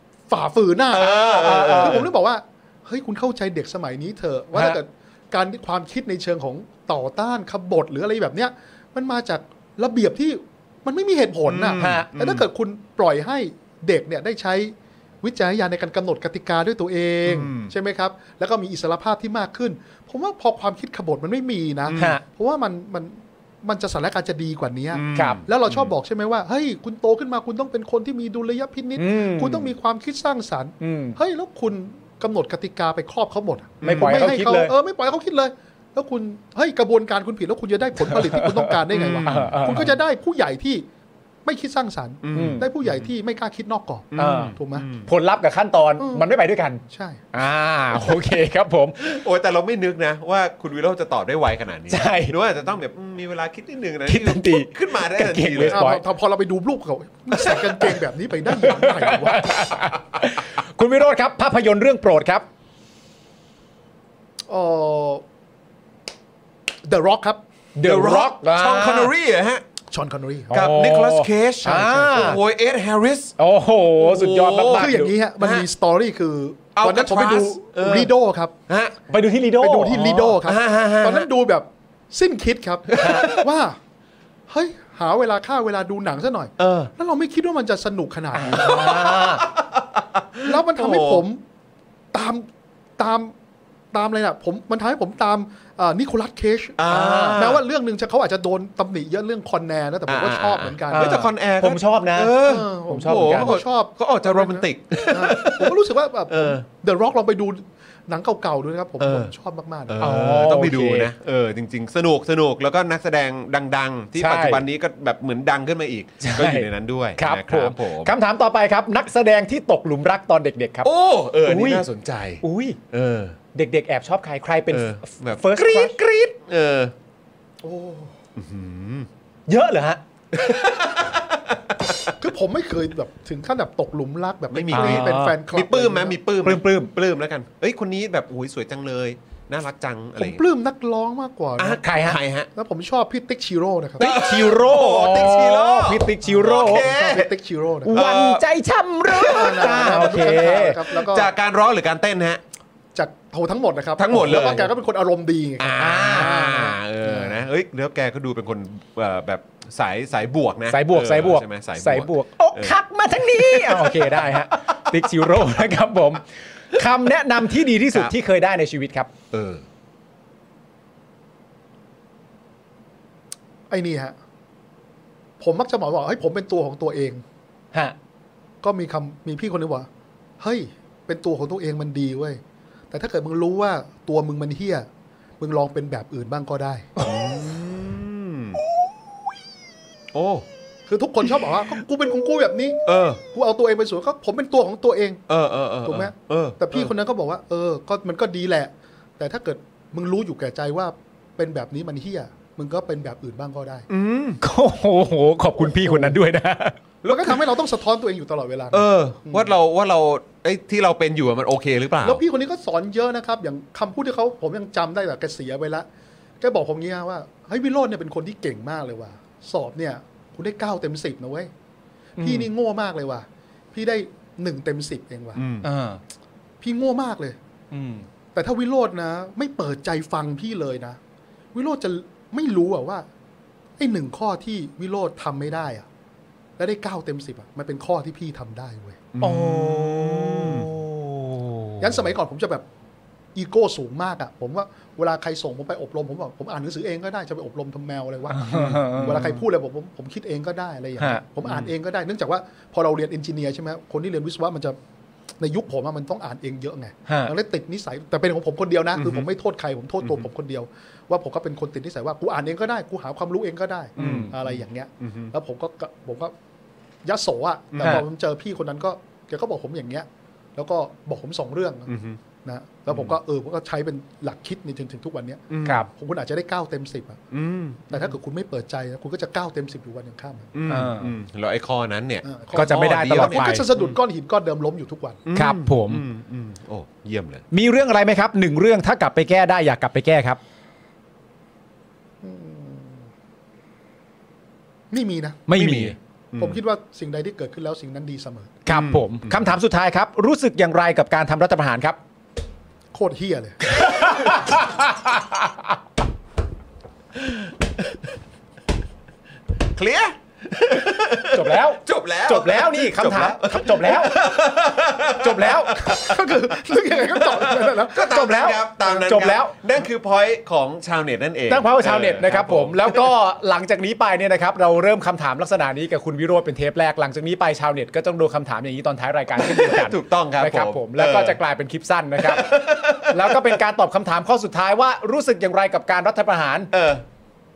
ฝ่าฝืนหน้า เออเออเออ คือผมเลยบอกว่า เฮ้ยคุณเข้าใจเด็กสมัยนี้เถอะว่า ฮะ ถ้าเกิดการความคิดในเชิงของต่อต้านขบฏหรืออะไรแบบเนี้ย มันมาจากระเบียบที่มันไม่มีเหตุผลนะ ฮะ แต่ถ้าเกิดคุณปล่อยให้เด็กเนี่ยได้ใช้วิจารณญาณในการกำหนดกติกาด้วยตัวเอง ใช่ไหมครับ แล้วก็มีอิสรภาพที่มากขึ้น ผมว่าพอความคิดขบฏมันไม่มีนะ ฮะ เพราะว่ามันมันมันจะสถานการณ์จะดีกว่านี้ ครับ แล้วเราชอบบอกใช่ไหมว่าเฮ้ยคุณโตขึ้นมาคุณต้องเป็นคนที่มีดุลยพินิจ อืม คุณต้องมีความคิดสร้างสรรค์ อืม เฮ้ยแล้วคุณกำหนดกติกาไปครอบเขาหมดะ ไม่ปล่อยให้เขา ให้ คิดเลย เออไม่ปล่อยให้เขาคิดเลย แล้วคุณเฮ้ยกระบวนการคุณผิดแล้วคุณจะได้ผลผลิตที่คุณต้องการได้ไงวะ เออเออ คุณก็จะได้ผู้ใหญ่ที่ ไม่คิดสร้างสรรค์ อืม ได้ผู้ใหญ่ที่ไม่กล้าคิดนอกกรอบ เออ ถูกไหม อื ผลลัพธ์กับขั้นตอน อืม มันไม่ไปด้วยกัน ใช่ อ่าโอเคครับผม โอ้ยแต่เราไม่นึกนะ ว่าคุณวิโรจน์จะตอบได้ไวขนาดนี้ ใช่ หรือว่าอาจจะต้องแบบอืมมีเวลาคิดนิดนึงนะ คิดทันที ปุ๊บขึ้นมาได้ทันที กางเกง เล เลย ย อ่าพอพอพอเราไปดูรูปเขาใส่กางเกงแบบนี้ไปได้ยังไงวะ คุณวิโรธครับ ภาพยนตร์เรื่องโปรดครับ เอ่อ The Rock ครับ The The Rock Rock า ช่องคอนเนอรี่อะฮะ ชอนคอนเนอรี่ อ๋อ กับนิโคลัสเคช อ่า โอ้ยเอ็ดแฮร์ริส โอ้โห สุดยอดมากๆ คืออย่างนี้ นี้ ฮะ มันมีสตอรี่คือ เอา ตอนนั้นผมไปดู Alcatraz เออ รีโดครับ ฮะ ไปดูที่ลีโด ไปดูที่ลีโดครับ อ่าฮะฮะ ตอนนั้นดูแบบสิ้นคิดครับ ว่า เฮ้ย หาเวลาค่าเวลาดูหนังซะหน่อย เออ แล้วเราไม่คิดว่ามันจะสนุกขนาดนี้แล้วมันทำให้ โอ้ ผมตามตามตามอะไรนะผมมันทำให้ผมตามนิโคลัสเคช อ่า แม้ว่าเรื่องหนึ่งจะเขาอาจจะโดนตำหนิเยอะเรื่องคอนแนนะแต่ผมก็ชอบเหมือนกัน อ่า เฮ้ยแต่คอนแอร์ก็ ผมชอบนะ เออ เออ ผมชอบเหมือนกัน โโ ชอบ ก็ออกจะโรแมนติก นะผมก็รู้สึกว่าแบบ เออ เดอะร็อกลองไปดูหนังเก่าๆดูนะครับผม เออ ผมชอบมากๆนะ เอ อ๋อ อต้องไปดู โอเค นะเออจริง ๆ สนุกสนุกแล้วก็นักแสดงดัง ๆ ที่ ใช่ ปัจจุบันนี้ก็แบบเหมือนดังขึ้นมาอีก ใช่ ก็อยู่ในนั้นด้วย ครับ นะ ผม คำถามต่อไปครับ นักแสดงที่ตกหลุมรักตอนเด็ก ๆ ครับ โอ้เอออน อุ๊ นี่ ย น่าสนใจ อุ้ย เออ เด็ก ๆ แอบชอบใคร ใครเป็น เออแบบ first กรี๊ด crush กรี๊ดเออ โอ้ เยอะเหรอฮะ คือผมไม่เคยแบบถึงขั้นแบบตกหลุมรักแบบ ไม่มี ป ก รี๊ รี๊ดดอ่า เป็นแฟนคลับ มีปลื้มไหมมีปลื้มไห ปลื้มปลื้ม ปลื้มแล้วกันเอ้ยคนนี้แบบโอ้ยสวยจังเลย น่ารักจังอะไร ผมปลื้มนักร้องมากกว่านะ อ่ะ ใครฮะ ใครฮะ แล้วผมชอบพี่ติ๊กชิโร่นะครับ ติ๊กชิโร่ โอ้ติ๊กชิโร่ พี่ติ๊กชิโร่ โอเค ชอบพี่ติ๊กชิโร่นะครับ วันใจช่ำรู้จ้าโอเค ครับแล้วก็ จากการร้องหรือการเต้นฮะ จากโททั้งหมดนะครับ ทั้งหมดเลย แล้วก็แกก็เป็นคนอารมณ์ดีไง อ่าเออนะเอ้ยแล้วแกก็ดูเป็นคนเอ่อแบบสายสายบวกนะ สายบวก เออ สายบวก ใช่ไหมสาย สาย บบ วก วกอกหักมาทั้งนี้อ่ะโอเคได้ฮะ ติ๊กชิโร่ นะครับผมคำแนะนำที่ดีที่สุด ครับ ที่เคยได้ในชีวิตครับ เออ ไอ้นี่ฮะ ผมมักจะบอกว่าเฮ้ยผมเป็นตัวของตัวเอง ฮะ ก็มีคำมีพี่คนนึงว่า เฮ้ย เป็นตัวของตัวเองมันดีเว้ย แต่ถ้าเกิดมึงรู้ว่าตัวมึงมันเฮี้ย มึงลองเป็นแบบอื่นบ้างก็ได้ โอ้ คือทุกคนชอบบอกว่าก็กูเป็นของกูแบบนี้ เออ กูเอาตัวเองไปนสวยก็ผมเป็นตัวของตัวเอง เออเออเออ ถูกไหม เออ แต่พี่คนนั้นก็บอกว่า เออ ก็มันก็ดีแหละ แต่ถ้าเกิดมึงรู้อยู่แก่ใจว่าเป็นแบบนี้มันเฮี้ย มึงก็เป็นแบบอื่นบ้างก็ได้ อืม โอ้โห ขอบคุณพี่คนนั้นด้วยนะ แล้วก็ทำให้เราต้องสะท้อนตัวเองอยู่ตลอดเวลา เออ ว่าเราว่าเราไอ้ยที่เราเป็นอยู่อะมันโอเคหรือเปล่า แล้วพี่คนนี้ก็สอนเยอะนะครับ อย่างคำพูดที่เขาผมยังจำได้แต่แกเสียไปละแกบอกผมงี้ฮะว่าเฮ้ยวิโรจน์เนี่ยเป็นคนที่เก่งมากเลยว่ะสอบเนี่ยคุณได้เก้าเต็มสิบนะเว้ยพี่นี่โง่มากเลยว่ะพี่ได้หนึ่งเต็มสิบเองว่ะ อืม อ่า พี่โง่มากเลย อืม แต่ถ้าวิโรจน์นะ ไม่เปิดใจฟังพี่เลยนะ วิโรจน์จะไม่รู้อะว่าไอ้หนึ่งข้อที่วิโรจน์ทำไม่ได้อะและได้เก้าเต็มสิบอะมันเป็นข้อที่พี่ทำได้เว้ย โอ้ ยันสมัยก่อนผมจะแบบอีโก้สูงมากอะผมว่าเวลาใครส่งผมไปอบรมผมบอกผมอ่านหนังสือเองก็ได้จะไปอบรมทำแมวอะไรวะ เวลาใครพูดอะไรผมผมผมคิดเองก็ได้อะไรอย่างเงี้ย ฮะ ผมอ่านเองก็ได้เนื่องจากว่าพอเราเรียนเอนจิเนียร์ใช่ไหมคนที่เรียนวิศวะมันจะในยุคผมอะมันต้องอ่านเองเยอะไง ฮะ มันเลยติดนิสัยแต่เป็นของผมคนเดียวนะคือผมไม่โทษใครผมโทษตัวผมคนเดียว ว่าผมก็เป็นคนติดนิสัยว่ากูอ่านเองก็ได้กูหาความรู้เองก็ได้ อืม อะไรอย่างเงี้ย อืมฮึ แล้วผมก็กะผมก็ยโสอะแต่ ฮะ พอผมเจอพี่คนนั้นก็แกก็บอกผมอย่างเงี้ย แล้วก็บอกผมสองเรื่อง อือฮึ นะแล้วผมก็เออผมก็ใช้เป็นหลักคิดในจนถึงทุกวันเนี้ย ครับ ผมคุณอาจจะได้เก้าเต็มสิบอะ อืม แต่ถ้าเกิดคุณไม่เปิดใจนะคุณก็จะก้าวเต็มสิบอยู่วันยังข้าม อืม อ่า อืมแล้วไอ้ข้อนั้นเนี่ย เออ ก็จะไม่ได้ตลอด มัน ไป ก็จะสะดุดก้อนหินก้อนเดิมล้มอยู่ทุกวัน ครับผม อืมอืมโอ้เยี่ยมเลย มีเรื่องอะไรไหมครับหนึ่งเรื่องถ้ากลับไปแก้ได้อยากกลับไปแก้ครับ นี่มีนะ ไม่ ไม่มี มี ผมคิดว่าสิ่งใดที่เกิดขึ้นแล้วสิ่งนั้นดีเสมอ ครับผมคำถามสุดท้ายครับ รู้สึกอย่างไรกับการทำรัฐประหารครับ โคตรเฮี้ยเลย เคลียร์ จบแล้ว จบแล้ว จบแล้วนี่คำถามจบแล้ว จบแล้ว ก็คือเรื่องยังไงก็ตอบได้แล้ว ก็ จบแล้ว ครับตามนั้น จบแล้ว ครับนั่นคือพอยต์ของชาวเน็ตนั่นเอง ตั้งพาวชาวเน็ตนะครับ อ ผ อ มแล้วก็หลังจากนี้ไปเนี่ยนะครับเราเริ่มคำถามลักษณะนี้กับคุณวิโรธเป็นเทปแรกหลังจากนี้ไปชาวเน็ตก็ต้องดูคำถามอย่างนี้ตอนท้ายรายการเช่นเดียวกัน ถูกต้องครับ นะครับ ผ ผม มแล้วก็ เออ จะกลายเป็นคลิปสั้นนะครับ แล้วก็เป็นการตอบคำถามข้อสุดท้ายว่ารู้สึกอย่างไรกับการรัฐประหาร เออ